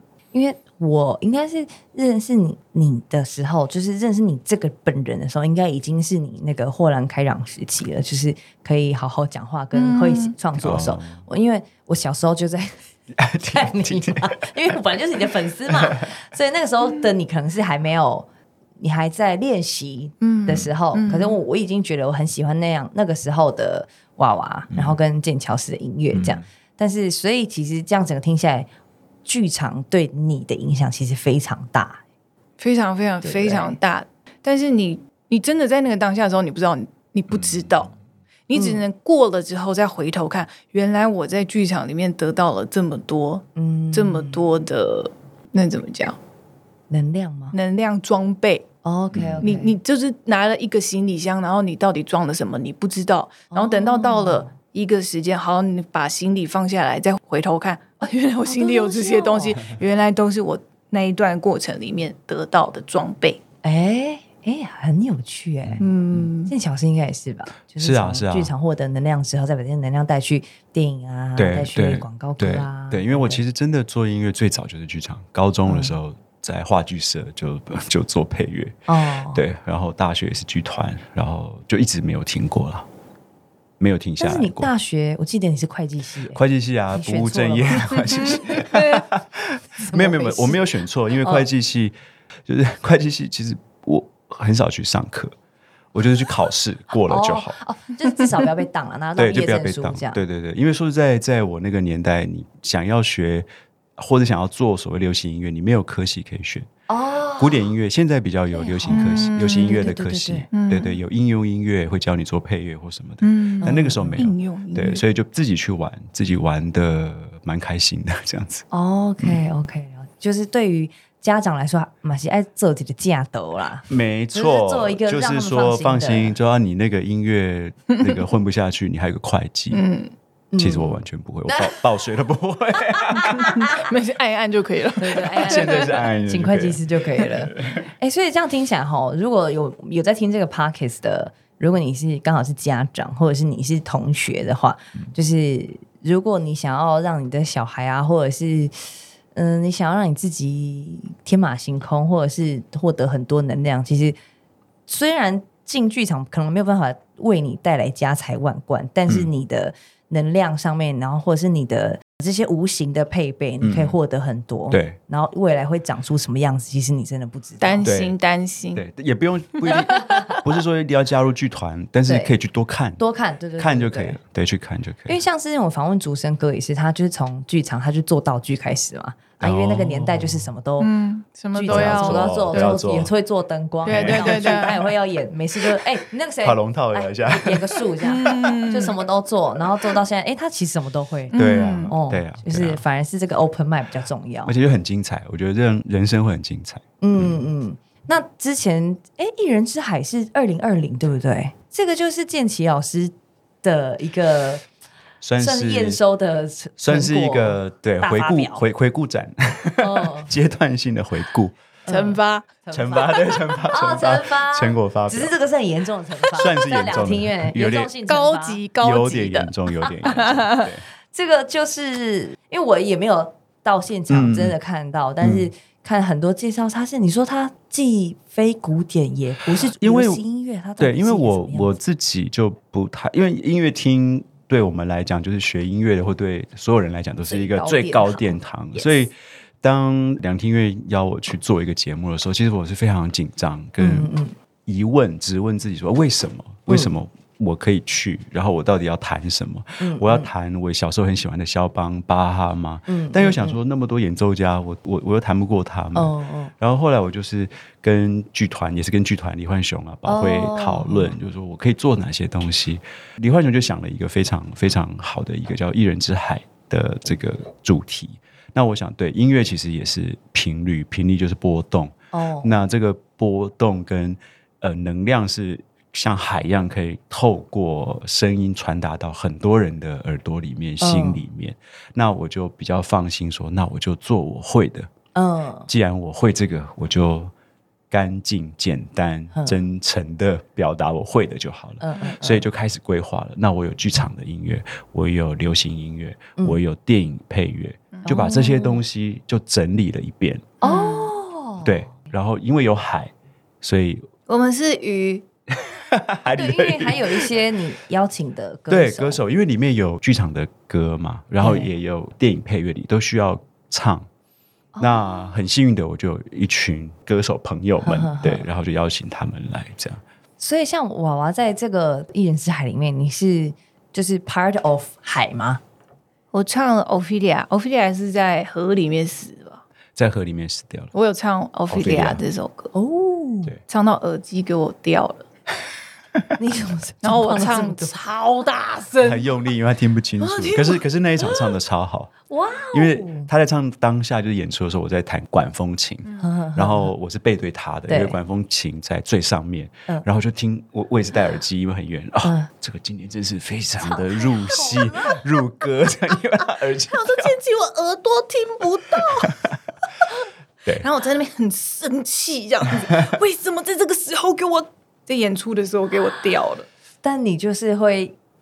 因为我应该是认识你你的时候，就是认识你这个本人的时候，应该已经是你那个豁然开朗时期了，就是可以好好讲话跟会嗯创作的时候。哦我因为我小时候就在看你嘛，因为我本来就是你的粉丝嘛，所以那个时候的你可能是还没有，你还在练习嗯的时候，嗯可是我我已经觉得我很喜欢那样那个时候的娃娃，然后跟剑桥式的音乐这样。但是，所以其实这样整个听下来，剧场对你的影响其实非常大。非常非常对不非常大。但是你你真的在那个当下的时候，你不知道你你不知道，嗯你只能过了之后再回头看，原来我在剧场里面得到了这么多、嗯，这么多的那怎么讲能量吗能量装备。 ？OK，, 你你就是拿了一个行李箱，然后你到底装了什么你不知道，然后等到到了一个时间，好，你把行李放下来，再回头看，啊，原来我行李有这些东西，原来都是我那一段过程里面得到的装备。哎哎，很有趣哎、嗯，剑桥式应该也是吧？就是是啊从是啊剧场获得能量之后，再把这些能量带去电影啊，对带去对广告歌对啊，对，因为我其实实真的做音乐最早就是剧场，高中嗯的时候在话剧社就 就做配乐，哦，对，然后大学也是剧团，然后就一直没有停过了，没有停下但来是过。你大学，我记得你是会计系、欸，会计系啊， 你选不务正业错了，会 计系。没有没有没有，我没有选错，因哦为会计系、就是 会计系，其实我很少去上课，我就是去考试过了就好。哦，哦就是至少不要被挡 了，拿到对，毕就业不要证被书当这。样。对对对，因为说实在，在我那个年代，你想要学或者想要做所谓流行音乐，你没有科系可以选。哦，古典音乐现在比较有流行科系，嗯流行音乐对的对科对系，对对对，有应用音乐会教你做配乐或什么的。嗯但那个时候没有，应用音乐对，所以就自己去玩，自己玩的蛮开心的这样子。 OK OK，就是对于家长来说，马西爱做己的架斗 啦。没就是错，做一个就让他们是放说放心的心，就要你那个音乐那个混不下去，你还有个会计。嗯，其实我完全不会，我 报报税都不会。没事，按一按就可以了。对对，哎现在 是按一按就请可以会计师就可以了。 哎，所以这样听起来哈，如果有有在听这个 podcast 的，如果你是刚好是家长，或者是你是同学的话，就是如果你想要让你的小孩啊，或者是嗯、你想要让你自己天马行空，或者是获得很多能量，其实虽然进剧场可能没有办法为你带来家财万贯，但是嗯你的能量上面，然后或者是你的这些无形的配备，你可以获得很多。嗯对然后未来会长出什么样子，其实你真的不知道。担心担心，对，也不用不一定，不是说一定要加入剧团，但是对可以去多看，多看，对对对看就可以对了。对，去看就可因以为。像之前我访问竹生哥也是，他就是从剧场，他就做道具开始嘛。啊，因为那个年代就是什么都。嗯，什么剧都场什么要都做，哦都要做做也会做灯光，对对然后对对他也会要演，没事就哎，你那个谁跑龙套也要一下哎 演个树这嗯样，就什么都做，然后做到现在，哎，他其实什么都会，对啊哦，，对啊，就对是啊反而是这个 open mind 比较重要而。且就很精彩。我觉得人人生会很精彩。嗯嗯，那之前哎，《一人之海》是二零二零，对不对？这个就是建奇老师的一个算算是是验收的成，算是一个对大回发顾表回回顾展成果哦阶段性的回顾惩罚， 惩罚对惩罚哦惩罚惩罚成果发表，只是这个是很严重的惩罚，算是严重的在两厅院有严点重性惩罚高。级高有级点的严，重，有点严重。对这个就是因为我也没有到现场嗯真的看到，但是看很多介绍，它是你说它既非古典也不是因为 流行音乐，它到底对，因为是一个我什么样子我自己就不太，因为音乐厅对我们来讲，就是学音乐的，或对所有人来讲，都是一个最最高高殿殿堂。 Yes 所以，当两厅院邀我去做一个节目的时候，其实我是非常紧张嗯跟嗯疑问，质问自己说：为什么？为什么我可以去？然后我到底要谈什么？嗯，我要谈我小时候很喜欢的肖邦、巴哈吗？嗯但又想说那么多演奏家，我我我又谈不过他们。哦哦然后后来我就是跟剧团，也是跟剧团李焕雄啊、宝会哦讨论，就是说我可以做哪些东西。李焕雄就想了一个非常非常好的一个叫“一人之海”的这个主题。那我想，对音乐其实也是频率，频率就是波动。哦，那这个波动跟呃能量是像海一样，可以透过声音传达到很多人的耳朵里面、心里面。那我就比较放心说，那我就做我会的。嗯既然我会这个，我就干净、简单嗯、真诚的表达我会的就好了。嗯嗯，所以就开始规划了。那我有剧场的音乐，我有流行音乐，嗯我有电影配乐，就把这些东西就整理了一遍。哦，，对，然后因为有海，所以我们是鱼， 海里对，的因为鱼还有一些你邀请的歌对手歌手，因嗯为里面有剧场的歌嘛，然后对也有电影配乐里都需要唱。哦那很幸运的，我就有一群歌手朋友 们，呵呵呵对，然后就邀请他们来这样。所以像娃娃在这个艺人之海里面，你是就是 part of 海吗？我唱了 Ophelia，Ophelia 是在河里面死的吧？在河里面死掉了。我有唱 Ophelia Ophelia 这首歌，哦，对唱到耳机给我掉了， 你怎么？然后我怎么放唱得这么超大声， 很用力，因为他听 不清楚。可是可是那一场唱的超好，多哇哦因为 他在唱当下就是演出的时候，我在弹管风琴，哦，然后我是背对他的，对因为管风琴在最上面嗯，然后就听我我也是戴耳机，因为很远嗯啊。这个今天真是非常的入 戏入歌，这样因为他耳机我说建奇，我耳朵听不到。对 然后我在那边很生气，这样子，为什么在这个时候给我在演出的时候给我掉了？但你就是会